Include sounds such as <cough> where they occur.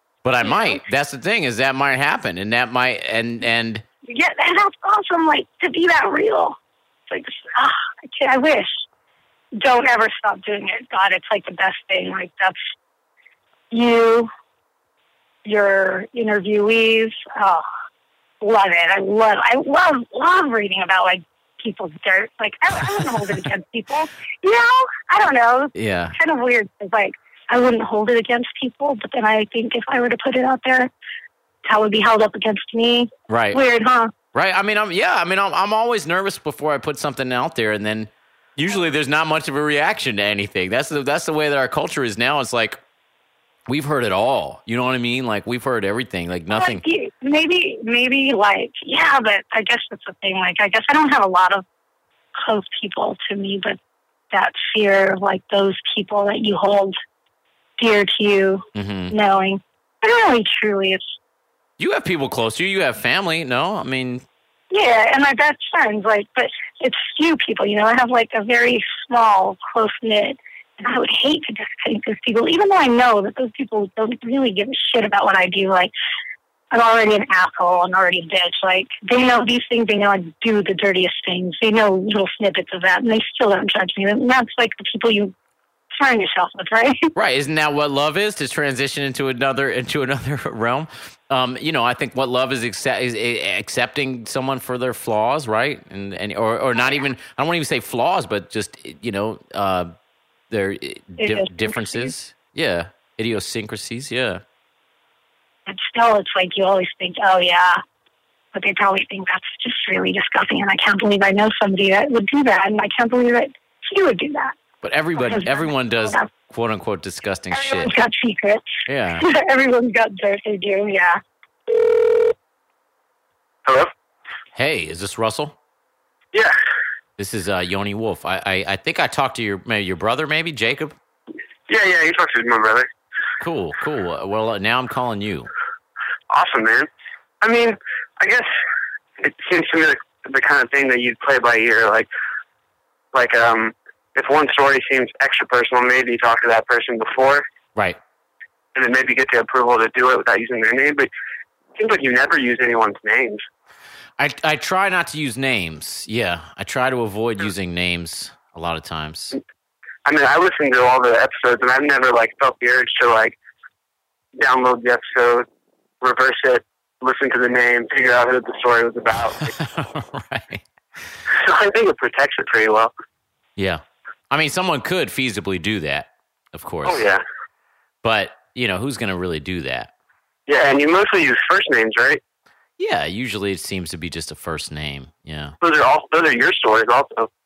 But I might. That's the thing is that might happen, and that might and and Yeah, and that's awesome. Like to be that real. It's like, ah, I, can't, I wish. Don't ever stop doing it. God, it's like the best thing. Like that's you, your interviewees. Oh, love it. I love. I love love reading about like people's dirt. Like I, I wouldn't hold it against people. You know, I don't know. yeah, It's kind of weird. It's like I wouldn't hold it against people, but then I think if I were to put it out there, that would be held up against me. right, Weird, huh? right. I mean, I'm yeah. I mean, I'm I'm always nervous before I put something out there, and then usually there's not much of a reaction to anything. That's the that's the way that our culture is now. It's like we've heard it all. You know what I mean? Like we've heard everything. Like nothing. You- maybe, maybe like, yeah, but I guess that's the thing. Like, I guess I don't have a lot of close people to me, but that fear of like those people that you hold dear to you, hmm knowing. But really, truly, it's You have people close to you. You have family. No, I mean, yeah, and my best friends. Like, but it's few people. You know, I have like a very small, close knit. And I would hate to disappoint those people, even though I know that those people don't really give a shit about what I do. Like, I'm already an asshole. I'm already a bitch. Like they know these things. They know I do the dirtiest things. They know little snippets of that, and they still don't judge me. And that's like the people you surround yourself with, right? <laughs> Right. Isn't that what love is? To transition into another into another <laughs> realm. Um, you know, I think what love is, accept, is accepting someone for their flaws, right? And and or or not even I don't want to even say flaws, but just you know uh, their di- differences. Yeah, idiosyncrasies. Yeah. And still, it's like you always think, oh yeah, but they probably think that's just really disgusting, and I can't believe I know somebody that would do that, and I can't believe that he would do that. But everybody, everyone does quote unquote disgusting Everyone's shit. Everyone's got secrets. Yeah. <laughs> Everyone's got dirt they do. Yeah. Hello. Hey, is this Russell? Yeah. This is uh, Yoni Wolf. I, I I think I talked to your maybe your brother, maybe Jacob. Yeah, yeah. You talked to my brother. Cool, cool. Uh, Well, uh, now I'm calling you. Awesome, man. I mean, I guess it seems to me like the kind of thing that you'd play by ear. Like, like um, if one story seems extra personal, maybe you talk to that person before, Right. and then maybe get the approval to do it without using their name. But it seems like you never use anyone's names. I I try not to use names. Yeah, I try to avoid using names a lot of times. I mean, I listen to all the episodes, and I've never like felt the urge to like download the episode, reverse it, listen to the name, figure out who the story was about. <laughs> right. so I think it protects it pretty well. Yeah. I mean, someone could feasibly do that, of course. Oh yeah, But you know, who's going to really do that? yeah, and you mostly use first names, right? Yeah, usually it seems to be just a first name. Yeah. Those are all those are your stories, also.